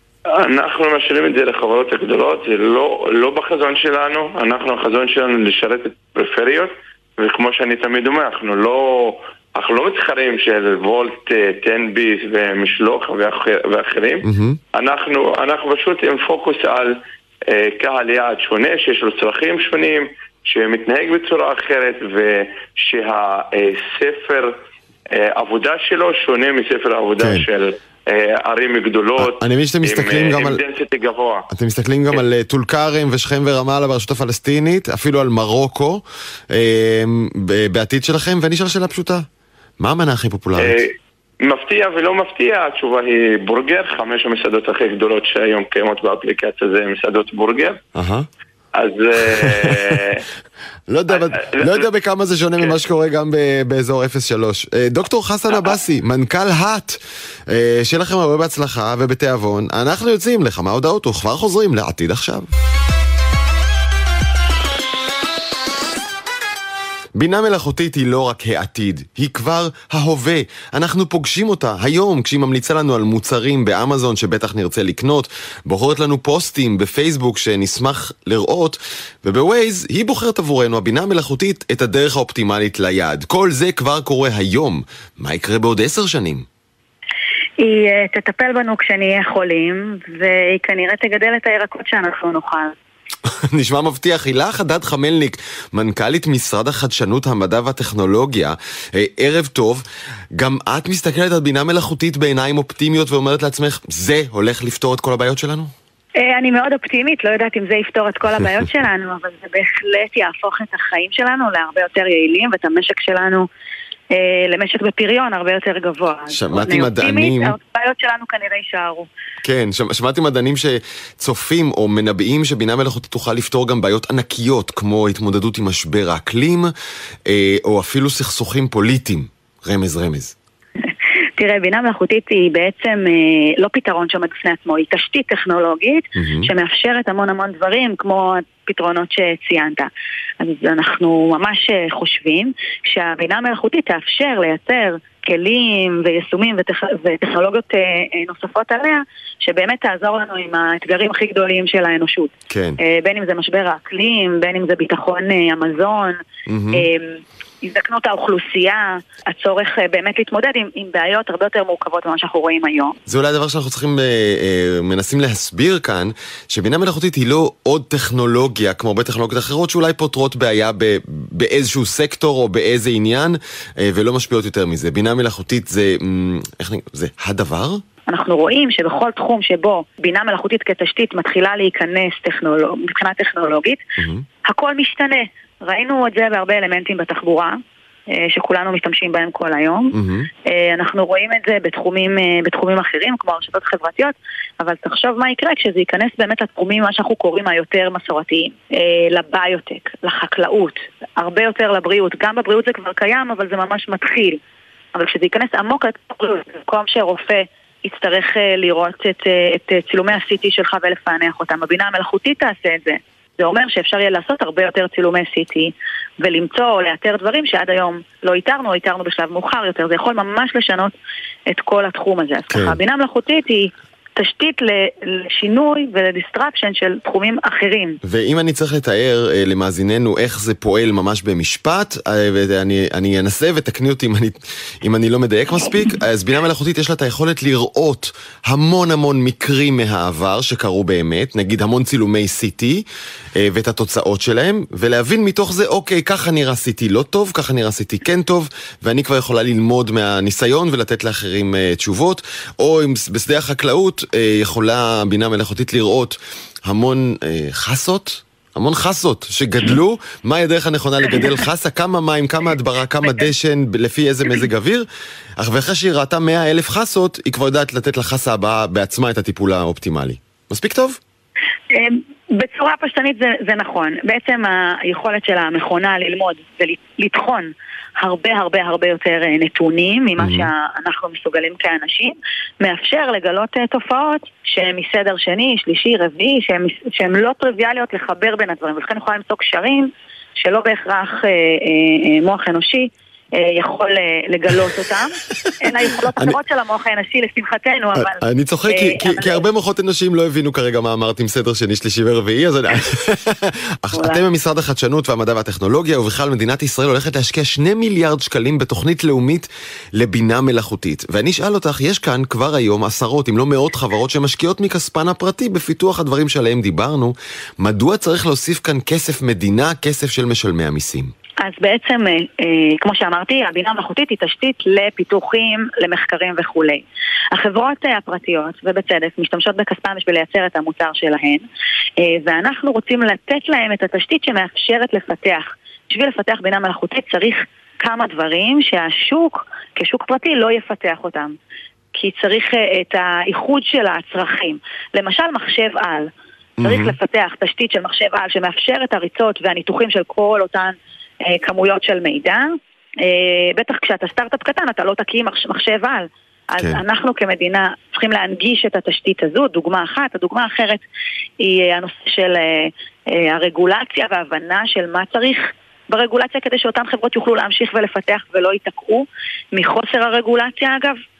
אנחנו משאירים את זה לחברות הגדולות, זה לא, לא בחזון שלנו, אנחנו, החזון שלנו לשרת את הפריפריות, וכמו שאני תמיד אומר, אנחנו לא, אנחנו לא מתחרים של וולט, טנביס ומשלוח ואחר, ואחרים, mm-hmm. אנחנו, אנחנו פשוט עם פוקוס על uh, קהל יעד שונה, שיש לו צרכים שונים, שמתנהג בצורה אחרת ושהספר uh, עבודה שלו שונה מספר העבודה כן. של... ערים גדולות, אני מבין שאתם מסתכלים עם, גם על... גבוה. אתם מסתכלים גם כן. על טול כרם ושכם ורמאללה ברשות הפלסטינית, אפילו על מרוקו, בעתיד שלכם, ואני אשאל שאלה פשוטה. מה המנה הכי פופולרית? מפתיע ולא מפתיע, התשובה היא בורגר, חמש המסעדות הכי גדולות שהיום קיימות באפליקציה זה מסעדות בורגר. אז... לא יודע, לא יודע בכמה זה שונה ממה שקורה גם באזור 03. דוקטור חסן עבאסי, מנכ"ל האט, שיהיה לכם הרבה בהצלחה ובתיאבון. אנחנו יוצאים לכמה הודעות וכבר חוזרים לעתיד עכשיו. בינה מלאכותית היא לא רק העתיד, היא כבר ההווה. אנחנו פוגשים אותה היום כשהיא ממליצה לנו על מוצרים באמזון שבטח נרצה לקנות, בוחרת לנו פוסטים בפייסבוק שנשמח לראות, ובווייז היא בוחרת עבורנו, הבינה המלאכותית, את הדרך האופטימלית ליעד. כל זה כבר קורה היום. מה יקרה בעוד עשר שנים? היא אה, תטפל בנו כשנהיה חולים, והיא כנראה תגדל את הירקות שאנחנו נאכל. נשמע מבטיח. הילה חדד חמלניק, מנכ"לית משרד החדשנות, המדע והטכנולוגיה, אה, ערב טוב. גם את מסתכלת על בינה מלאכותית בעיניים אופטימיות ואומרת לעצמך, זה הולך לפתור את כל הבעיות שלנו? אה, אני מאוד אופטימית, לא יודעת אם זה יפתור את כל הבעיות שלנו, אבל זה בהחלט יהפוך את החיים שלנו להרבה יותר יעילים ואת המשק שלנו למשק בפריון הרבה יותר גבוה. שמעתי מדענים... הבעיות שלנו כנראה יישארו. כן, שמעתי מדענים שצופים או מנבאים שבינה מלאכותית תוכל לפתור גם בעיות ענקיות, כמו התמודדות עם משבר האקלים, אה, או אפילו סכסוכים פוליטיים. רמז רמז. תראה, בינה מלאכותית היא בעצם אה, לא פתרון שעומד בפני עצמו, היא תשתית טכנולוגית mm-hmm. שמאפשרת המון המון דברים, כמו הפתרונות שציינת. אז אנחנו ממש אה, חושבים שהבינה המלאכותית תאפשר לייצר כלים ויישומים וטכ... וטכנולוגיות אה, נוספות עליה, שבאמת תעזור לנו עם האתגרים הכי גדולים של האנושות. כן. בין אם זה משבר האקלים, בין אם זה ביטחון המזון. Mm-hmm. הזדקנות האוכלוסייה, הצורך אה, באמת להתמודד עם, עם בעיות הרבה יותר מורכבות ממה שאנחנו רואים היום. זה אולי הדבר שאנחנו צריכים, אה, אה, מנסים להסביר כאן, שבינה מלאכותית היא לא עוד טכנולוגיה, כמו הרבה טכנולוגיות אחרות, שאולי פותרות בעיה ב, באיזשהו סקטור או באיזה עניין, אה, ולא משפיעות יותר מזה. בינה מלאכותית זה, איך נגיד, זה הדבר? אנחנו רואים שבכל תחום שבו בינה מלאכותית כתשתית מתחילה להיכנס טכנולוג... מבחינה טכנולוגית, mm-hmm. הכל משתנה. ראינו את זה בהרבה אלמנטים בתחבורה, אה, שכולנו משתמשים בהם כל היום. Mm-hmm. אנחנו רואים את זה בתחומים, אה, בתחומים אחרים, כמו הרשתות החברתיות, אבל תחשוב מה יקרה כשזה ייכנס באמת לתחומים, מה שאנחנו קוראים היותר מסורתיים, לביוטק, לחקלאות, הרבה יותר לבריאות. גם בבריאות זה כבר קיים, אבל זה ממש מתחיל. אבל כשזה ייכנס עמוק לבריאות, במקום שרופא יצטרך לראות את, את צילומי ה-CT שלך ולפענח אותם, הבינה המלאכותית תעשה את זה. זה אומר שאפשר יהיה לעשות הרבה יותר צילומי CT ולמצוא או לאתר דברים שעד היום לא איתרנו או איתרנו בשלב מאוחר יותר. זה יכול ממש לשנות את כל התחום הזה. אז כן. ככה, בינה מלאכותית היא תשתית לשינוי ולדיסטרקשן של תחומים אחרים. ואם אני צריך לתאר אה, למאזיננו איך זה פועל ממש במשפט, אה, ואני אנסה ותקני אותי אם אני, אם אני לא מדייק מספיק, אז בינה מלאכותית יש לה את היכולת לראות המון המון מקרים מהעבר שקרו באמת, נגיד המון צילומי CT, אה, ואת התוצאות שלהם, ולהבין מתוך זה, אוקיי, ככה נראה CT לא טוב, ככה נראה CT כן טוב, ואני כבר יכולה ללמוד מהניסיון ולתת לאחרים תשובות, או אם בשדה החקלאות, יכולה בינה מלאכותית לראות המון אה, חסות, המון חסות שגדלו, מהי הדרך הנכונה לגדל חסה, כמה מים, כמה הדברה, כמה דשן, לפי איזה מזג אוויר. אך ואחרי שהיא ראתה מאה אלף חסות, היא כבר יודעת לתת לחסה הבאה בעצמה את הטיפול האופטימלי. מספיק טוב? אמ, בצורה פשטנית זה, זה נכון. בעצם היכולת של המכונה ללמוד ולטחון הרבה הרבה הרבה יותר אה, נתונים ממה mm-hmm. שאנחנו מסוגלים כאנשים, מאפשר לגלות uh, תופעות שהן מסדר שני, שלישי, רביעי, שהן לא טריוויאליות לחבר בין הדברים, ולכן יכולה למצוא קשרים שלא בהכרח uh, uh, uh, מוח אנושי אה, יכול אה, לגלות אותם. הן היכולות אחרות של המוח האנושי לשמחתנו, אבל... אני צוחק כי הרבה מוחות אנושיים לא הבינו כרגע מה אמרת עם סדר שני, שלישי ורביעי, אז אתם במשרד החדשנות והמדע והטכנולוגיה, ובכלל מדינת ישראל הולכת להשקיע שני מיליארד שקלים בתוכנית לאומית לבינה מלאכותית. ואני אשאל אותך, יש כאן כבר היום עשרות, אם לא מאות חברות שמשקיעות מכספן הפרטי בפיתוח הדברים שעליהם דיברנו. מדוע צריך להוסיף כאן כסף מדינה, כסף של משלמי המיסים? אז בעצם, אה, אה, כמו שאמרתי, הבינה המלאכותית היא תשתית לפיתוחים, למחקרים וכולי. החברות אה, הפרטיות, ובצדק, משתמשות בכספם בשביל לייצר את המוצר שלהן, ואנחנו רוצים לתת להם את התשתית שמאפשרת לפתח. בשביל לפתח בינה מלאכותית צריך כמה דברים שהשוק, כשוק פרטי, לא יפתח אותם. כי צריך את האיחוד של הצרכים. למשל, מחשב על. צריך mm-hmm. לפתח תשתית של מחשב על שמאפשר את הריצות והניתוחים של כל אותן כמויות של מידע. אה, בטח כשאתה סטארט-אפ קטן אתה לא תקים מחשב על. אז כן. אנחנו כמדינה צריכים להנגיש את התשתית הזו, דוגמה אחת. הדוגמה האחרת היא אה, הנושא של הרגולציה והבנה של מה צריך ברגולציה כדי שאותן חברות יוכלו להמשיך ולפתח ולא ייתקעו מחוסר הרגולציה אגב.